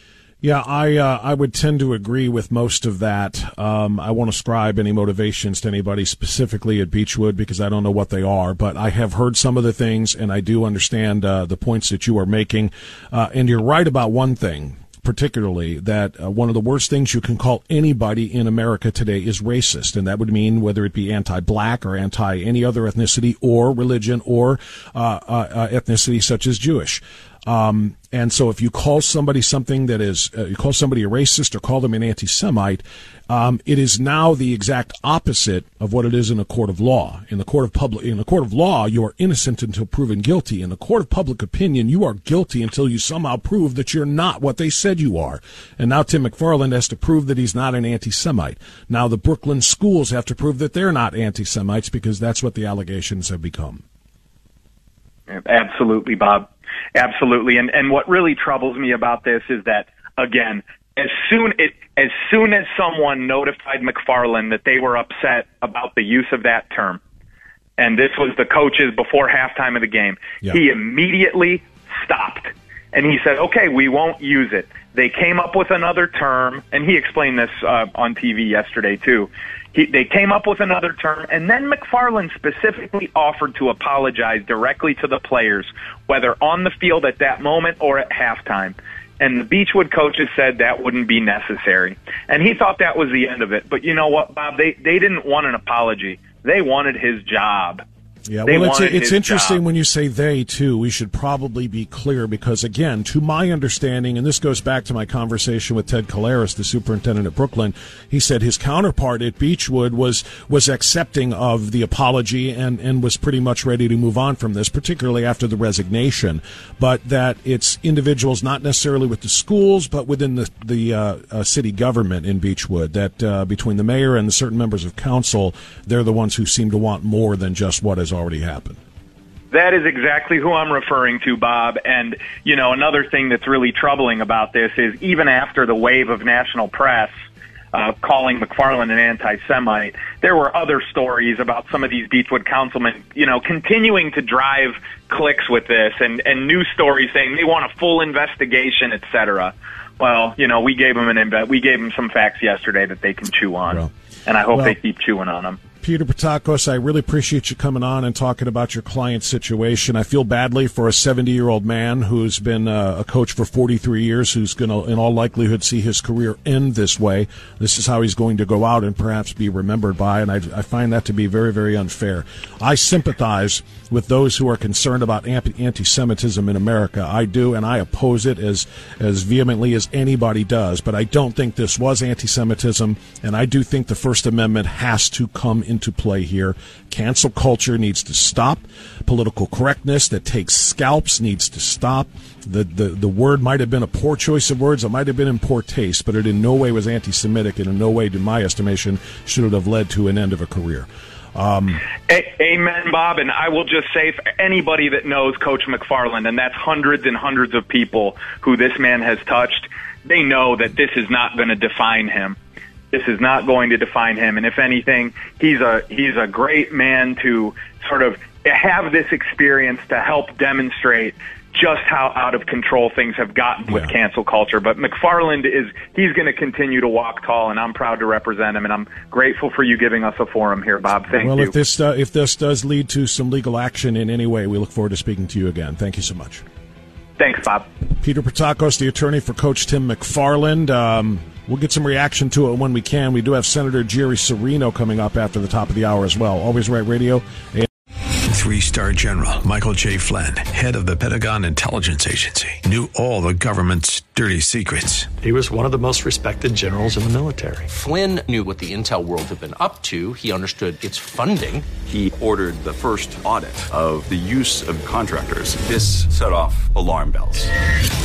Yeah, I uh, I would tend to agree with most of that. Um, I won't ascribe any motivations to anybody specifically at Beechwood because I don't know what they are, but I have heard some of the things and I do understand uh, the points that you are making. Uh, and you're right about one thing. particularly that uh, one of the worst things you can call anybody in America today is racist, and that would mean whether it be anti-black or anti any other ethnicity or religion or uh, uh, uh ethnicity such as Jewish. Um, and so if you call somebody something that is, uh, you call somebody a racist or call them an anti-Semite, um, it is now the exact opposite of what it is in a court of law. In the court of public, in the court of law, you are innocent until proven guilty. In the court of public opinion, you are guilty until you somehow prove that you're not what they said you are. And now Tim McFarland has to prove that he's not an anti-Semite. Now the Brooklyn schools have to prove that they're not anti-Semites because that's what the allegations have become. Absolutely, Bob. Absolutely. And and what really troubles me about this is that again, as soon it as soon as someone notified McFarland that they were upset about the use of that term, and this was the coaches before halftime of the game, yeah. he immediately stopped. And he said, "Okay, we won't use it." They came up with another term, and he explained this uh, on TV yesterday too. He, they came up with another term, and then McFarland specifically offered to apologize directly to the players, whether on the field at that moment or at halftime. And the Beechwood coaches said that wouldn't be necessary. And he thought that was the end of it. But you know what, Bob? They, they didn't want an apology. They wanted his job. Yeah, well, it's, it's interesting job. when you say they too. We should probably be clear because, again, to my understanding, and this goes back to my conversation with Ted Kalaris, the superintendent at Brooklyn. He said his counterpart at Beechwood was was accepting of the apology and and was pretty much ready to move on from this, particularly after the resignation. But that it's individuals, not necessarily with the schools, but within the the uh, uh, city government in Beechwood, that uh, between the mayor and the certain members of council, they're the ones who seem to want more than just what is already happened. That is exactly who I'm referring to, Bob. And, you know, another thing that's really troubling about this is even after the wave of national press uh, calling McFarland an anti-Semite, there were other stories about some of these Beechwood councilmen, you know, continuing to drive clicks with this and, and news stories saying they want a full investigation, et cetera. Well, you know, we gave them an inve- we gave them some facts yesterday that they can chew on, well, and I hope well, they keep chewing on them. Peter Pattakos, I really appreciate you coming on and talking about your client's situation. I feel badly for a 70 year old man who's been uh, a coach for 43 years, who's going to, in all likelihood, see his career end this way. This is how he's going to go out and perhaps be remembered by, and I, I find that to be very, very unfair. I sympathize with those who are concerned about anti Semitism in America. I do, and I oppose it as, as vehemently as anybody does, but I don't think this was anti Semitism, and I do think the First Amendment has to come in into play here. Cancel culture needs to stop. Political correctness that takes scalps needs to stop. The, the, the word might have been a poor choice of words. It might have been in poor taste, but it in no way was anti Semitic, and in no way, in my estimation, should it have led to an end of a career. Um, a- amen, Bob. And I will just say for anybody that knows Coach McFarland, and that's hundreds and hundreds of people who this man has touched, they know that this is not going to define him. This is not going to define him. And if anything, he's a he's a great man to sort of have this experience to help demonstrate just how out of control things have gotten with yeah. cancel culture. But McFarland is he's going to continue to walk tall, and I'm proud to represent him. And I'm grateful for you giving us a forum here, Bob. Thank well, you. Well, if this uh, if this does lead to some legal action in any way, we look forward to speaking to you again. Thank you so much. Thanks, Bob. Peter Pattakos, the attorney for Coach Tim McFarland. Um, We'll get some reaction to it when we can. We do have Senator Jerry Cirino coming up after the top of the hour as well. Always Right Radio. Three star general Michael J. Flynn, head of the Pentagon Intelligence Agency, knew all the government's dirty secrets. He was one of the most respected generals in the military. Flynn knew what the intel world had been up to, he understood its funding. He ordered the first audit of the use of contractors. This set off alarm bells.